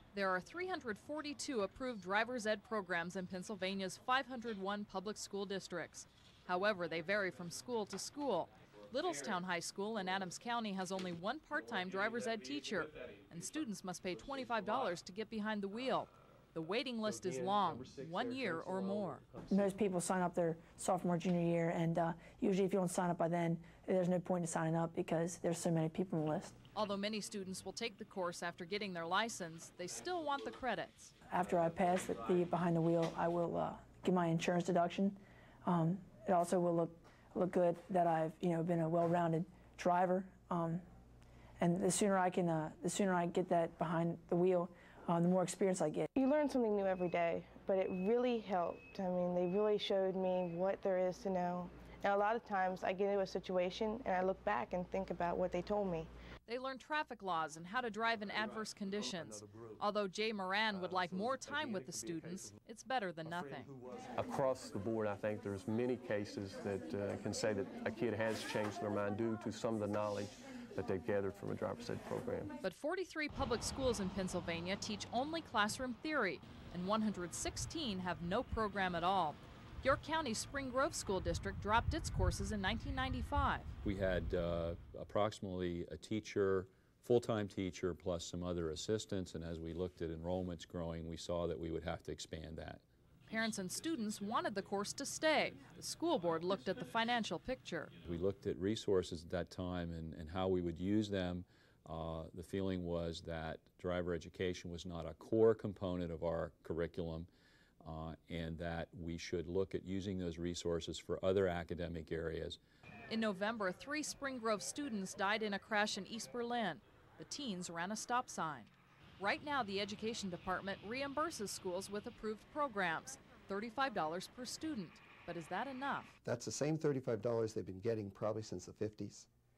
There are 342 approved driver's ed programs in Pennsylvania's 501 public school districts. However, they vary from school to school. Littlestown High School in Adams County has only one part time driver's ed teacher, and students must pay $25 to get behind the wheel. The waiting list is long, one year or more. Most people sign up their sophomore, junior year, and uh, usually if you don't sign up by then, there's no point in signing up because there's so many people on the list. Although many students will take the course after getting their license, they still want the credits. After I pass the, the behind the wheel, I will uh, get my insurance deduction. Um, it also will look look good that I've you know been a well-rounded driver. Um, and the sooner I can, uh, the sooner I get that behind the wheel, uh, the more experience I get. You learn something new every day, but it really helped. I mean, they really showed me what there is to know. Now, a lot of times I get into a situation and I look back and think about what they told me. They learn traffic laws and how to drive in adverse conditions. Although Jay Moran would like more time with the students, it's better than nothing. Across the board, I think there's many cases that uh, can say that a kid has changed their mind due to some of the knowledge that they've gathered from a driver's ed program. But 43 public schools in Pennsylvania teach only classroom theory, and 116 have no program at all. York County's Spring Grove School District dropped its courses in 1995. We had uh, approximately a teacher, full-time teacher, plus some other assistants, and as we looked at enrollments growing, we saw that we would have to expand that. Parents and students wanted the course to stay. The school board looked at the financial picture. We looked at resources at that time and, and how we would use them. Uh, the feeling was that driver education was not a core component of our curriculum uh, and that we should look at using those resources for other academic areas. In November, three Spring Grove students died in a crash in East Berlin. The teens ran a stop sign. Right now, the Education Department reimburses schools with approved programs, $35 per student. But is that enough? That's the same $35 they've been getting probably since the 50s.